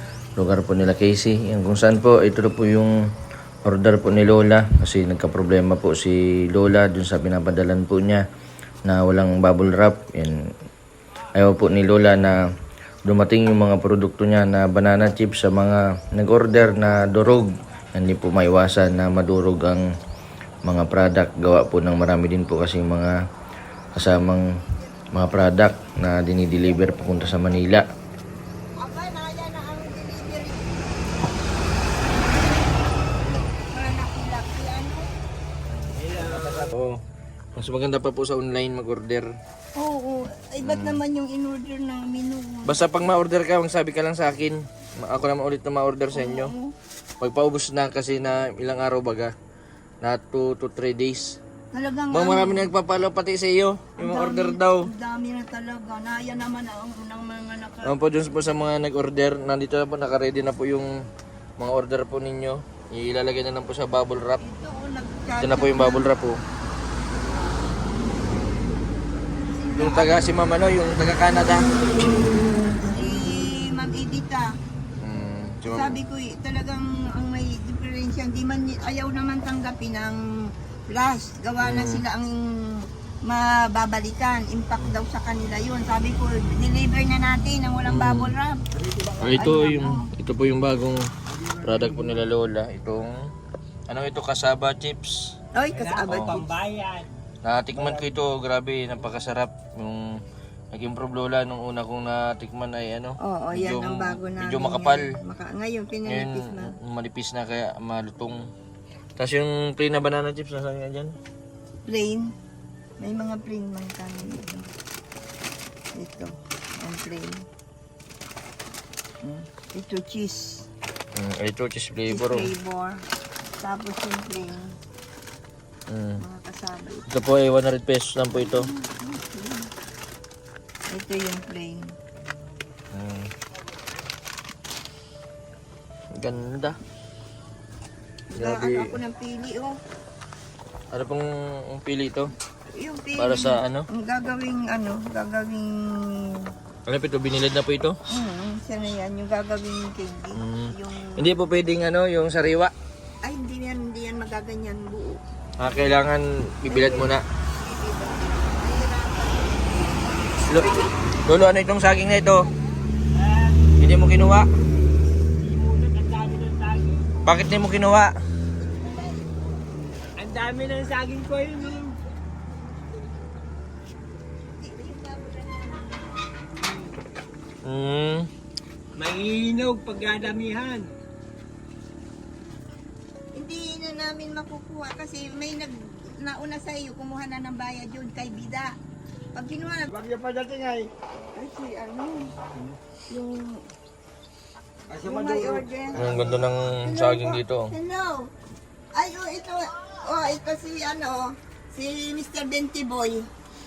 lugar po nila Casey. Yung kung saan po, ito po yung order po ni Lola. Kasi nagka-problema po si Lola dun sa pinapadalan po niya na walang bubble wrap. Yan. Ayaw po ni Lola na dumating yung mga produkto niya na banana chips sa mga nag-order na durog. Hindi po maiwasan na madurog ang mga product. Gawa po ng marami din po kasi mga kasamang mga product na dinideliver papunta sa Manila. Ano? Oo. Mas maganda pa po sa online mag-order. Oo, ay ba't naman yung in-order namin noon? Basta pag ma-order ka, magsabi ka lang sa akin. Ako naman ulit na ma-order sa inyo. Pag paubos na kasi na ilang araw baga. Na 2 to 3 days. Talagang Mga marami na nagpapalo pati sa iyo. Yung mga order daw. ang dami na talaga. Naya naman ang unang mga naka... Ano po dun po sa mga nag-order. Nandito na po, nakaready na po yung mga order po ninyo. Ilalagay na lang po sa bubble wrap. Ito, oh, Ito na po yung bubble wrap po. Yung taga si Mama no, yung taga Canada. Si Ma'am Edita. Hmm, si Ma'am- Sabi ko, eh, talagang ang may diferensya, hindi man, ayaw naman tanggapin ang flash. Gawa na sila ang mababalikan. Impact daw sa kanila yun. Sabi ko, deliver na natin ang walang bubble wrap. Ah, ito yung ito po yung bagong product po nila Lola. Itong ano ito kasaba chips. Ay, kasabad ko. Natikman ko ito, grabe, napakasarap. Yung nag-improve Lola nung una kong natikman ay ano. Oo, yan medyo- ang bago namin. Medyo makapal. yan. Maka, ngayon, Ngayon, pinanipis na. malipis na kaya malutong. Tapos yung plain na banana chips, nasaan nga dyan? Plain. May mga plain man kami. dito. Ito, ang plain. Hmm. Ito, cheese. Mm, ito, cheese Cheese flavor. oh. flavor. Tapos yung plain. Mm. Mga kasama. Ito po ay 100 pesos lang po ito. Ito yung plain. Mm. Ganda. Grabe. Grabe. Ako ng pili, oh. Ano pong ang pili ito? Yung pili. Para sa ano? Ang gagawing, ano, gagawing... Ano po ito? Binilid na po ito? Hmm, siya na yan. Yung gagawing candy. Mm. Yung... Hindi po pwedeng ano, yung sariwa. Ay, hindi yan, hindi yan magaganyan buo. Ah, kailangan bibilad muna. Lo, Lolo, ano itong saging na ito? Hindi mo kinuha? Bakit hindi mo kinuha? Ang dami ng saging ko yun. eh. Hmm. Mahihinog pagdadamihan. Hindi na namin makukuha kasi may nag nauna sa iyo, kumuha na ng bayad yun kay Bida. Pag kinuha na, Wag niya padating ay. ay si ano, yung, Ang ganda ng saging dito. Hello. Ay, oh, ito, oh, ito si ano, si Mr. Benti Boy.